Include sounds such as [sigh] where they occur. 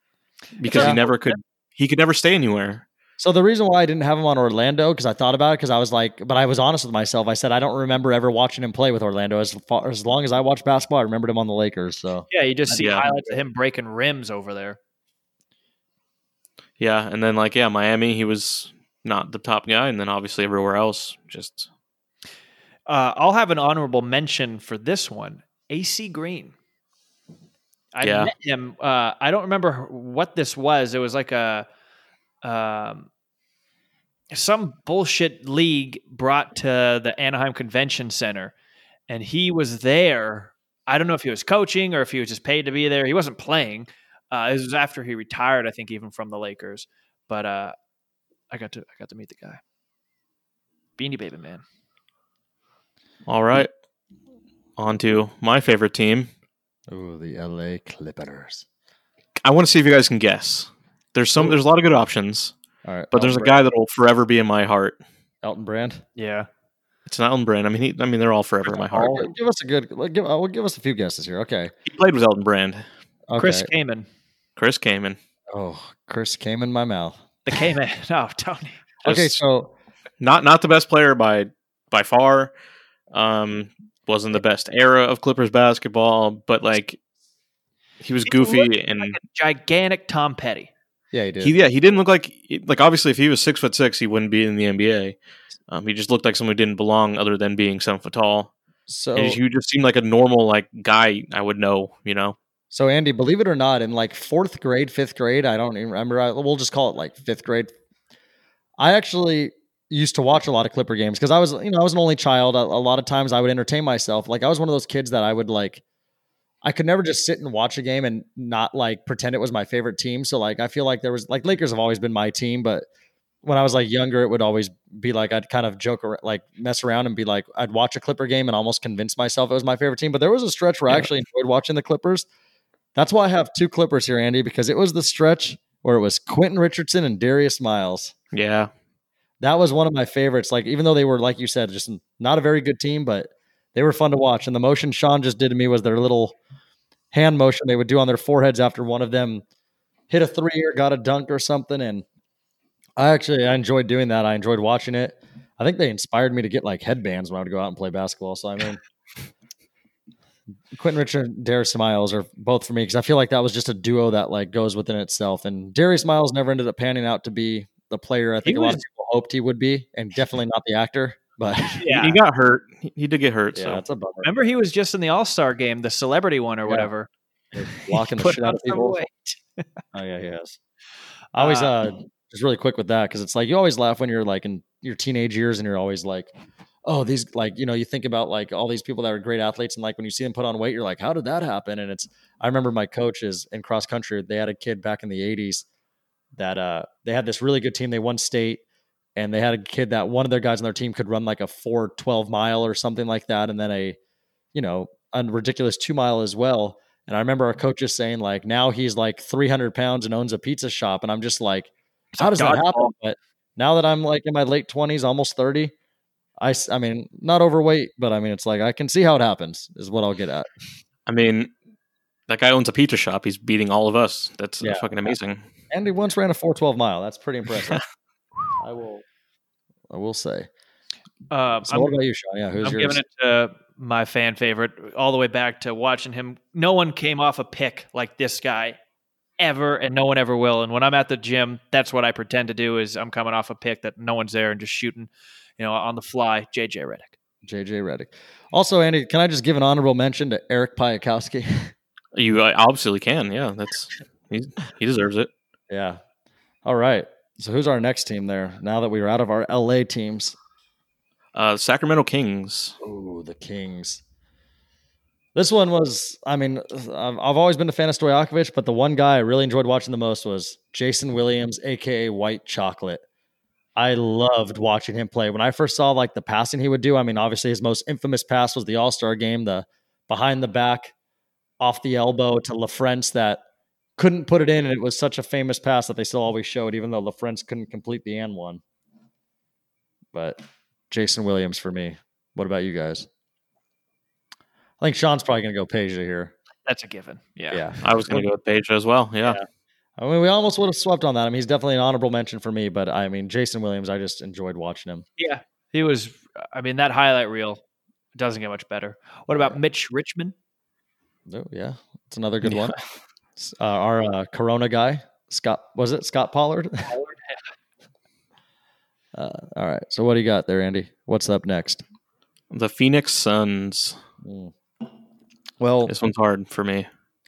because Yeah. he never could. He could never stay anywhere. So the reason why I didn't have him on Orlando because I thought about it because I was like, but I was honest with myself. I said I don't remember ever watching him play with Orlando. As far as long as I watched basketball, I remembered him on the Lakers. So Yeah, you just see Yeah. highlights of him breaking rims over there. Yeah, and then like yeah, Miami. He was not the top guy, and then obviously everywhere else, just Uh, I'll have an honorable mention for this one. AC Green. I Yeah. met him. Uh, I don't remember what this was. It was like a um, some bullshit league brought to the Anaheim Convention Center, and he was there. I don't know if he was coaching or if he was just paid to be there. He wasn't playing. Uh, this was after he retired, I think, even from the Lakers. But uh, I got to I got to meet the guy. Beanie Baby man. All right. On to my favorite team. Ooh, the LA Clippers. I want to see if you guys can guess. There's some there's a lot of good options, All right. but there's a Elton Brand- guy that will forever be in my heart. Elton Brand. Yeah. It's not Elton Brand. I mean, he, I mean, they're all forever in my heart. Oh, give us a good. like, Give, well, give us a few guesses here. Okay. He played with Elton Brand. okay. Chris Kamen. Chris Kamen. Oh, Chris came in my mouth. [laughs] The Kamen. [laughs] No, Tony. okay, Just so not not the best player by by far. Um, wasn't the best era of Clippers basketball, but like he was He goofy looked Hmm. and Like a gigantic Tom Petty. yeah, he did. he yeah he didn't look like like obviously if he was six foot six he wouldn't be in the NBA. Um, he just looked like someone who didn't belong other than being seven foot tall. so And he just seemed like a normal like guy I would know, you know. So Andy, believe it or not, in like fourth grade, fifth grade, I don't even remember. I, we'll just call it like fifth grade. I actually used to watch a lot of Clipper games because I was, you know, I was an only child. A, a lot of times I would entertain myself. Like I was one of those kids that I would like. I could never just sit and watch a game and not like pretend it was my favorite team. So like I feel like there was like Lakers have always been my team, but when I was like younger, it would always be like I'd kind of joke around, like mess around and be like I'd watch a Clipper game and almost convince myself it was my favorite team. But there was a stretch where I Yeah. actually enjoyed watching the Clippers. That's why I have two Clippers here, Andy, because it was the stretch where it was Quentin Richardson and Darius Miles. Yeah, That was one of my favorites. Like even though they were, like you said, just not a very good team, but they were fun to watch. And the motion Sean just did to me was their little hand motion they would do on their foreheads after one of them hit a three or got a dunk or something. And I actually I enjoyed doing that. I enjoyed watching it. I think they inspired me to get like headbands when I would go out and play basketball. So I mean, Quentin Richard and Darius Miles are both for me because I feel like that was just a duo that like goes within itself. And Darius Miles never ended up panning out to be the player I think a lot of was- people hoped he would be, and definitely not the actor. But He, he got hurt. He, he did get hurt. yeah, so that's a bummer. Remember he was just in the All Star game, the celebrity one or Yeah. whatever. They're [laughs] blocking the Put shit out on of some people. weight. Oh yeah, he has. I always Uh, uh just really quick with that because it's like you always laugh when you're like in your teenage years and you're always like, oh, these like you know you think about like all these people that are great athletes and like when you see them put on weight, you're like, how did that happen? And it's I remember my coaches in cross country, they had a kid back in the '80s that uh they had this really good team, they won state. And they had a kid that one of their guys on their team could run like a 4 12 mile or something like that. And then a, you know, a ridiculous two mile as well. And I remember our coach just saying, like, now he's like 300 pounds and owns a pizza shop. And I'm just like, how does that happen? But now that I'm like in my late 20s, almost 30, I, s- I mean, not overweight, but I mean, it's like I can see how it happens, is what I'll get at. I mean, that guy owns a pizza shop. He's beating all of us. That's Yeah. fucking amazing. And he once ran a 412 mile. That's [laughs] pretty impressive. I will. I will say. Um, So I'm, what about you, Sean? Yeah, who's I'm yours? giving it to my fan favorite all the way back to watching him. No one came off a pick like this guy ever, and no one ever will. And when I'm at the gym, that's what I pretend to do is I'm coming off a pick that no one's there and just shooting, you know, on the fly. JJ Redick. JJ Reddick. Also, Andy, can I just give an honorable mention to Eric Piakowski? [laughs] You uh, absolutely can. Yeah, that's he, he deserves it. yeah. All right. So who's our next team there? Now that we are out of our LA teams. Uh, Sacramento Kings. Oh, the Kings. This one was, I mean, I've I've always been a fan of Stoyakovich, but the one guy I really enjoyed watching the most was Jason Williams, aka White Chocolate. I loved watching him play. When I first saw like the passing he would do, I mean, obviously his most infamous pass was the All Star game, the behind the back, off the elbow to LaFrance that couldn't put it in, and it was such a famous pass that they still always showed, even though LaFrance couldn't complete the and one. But Jason Williams for me. What about you guys? I think Sean's probably going to go Peja here. That's a given. Yeah. I was going to go with Beja as well. Yeah. I mean, we almost would have swept on that. I mean, he's definitely an honorable mention for me, but I mean, Jason Williams, I just enjoyed watching him. Yeah. He was, I mean, that highlight reel doesn't get much better. What about Yeah. Mitch Richmond? Oh, yeah. It's another good Yeah. one. S- Uh, our uh, Corona guy, Scott, was it Scott Pollard? [laughs] uh, all right. So, what do you got there, Andy? What's up next? The Phoenix Suns. Mm. Well, This one's hard for me.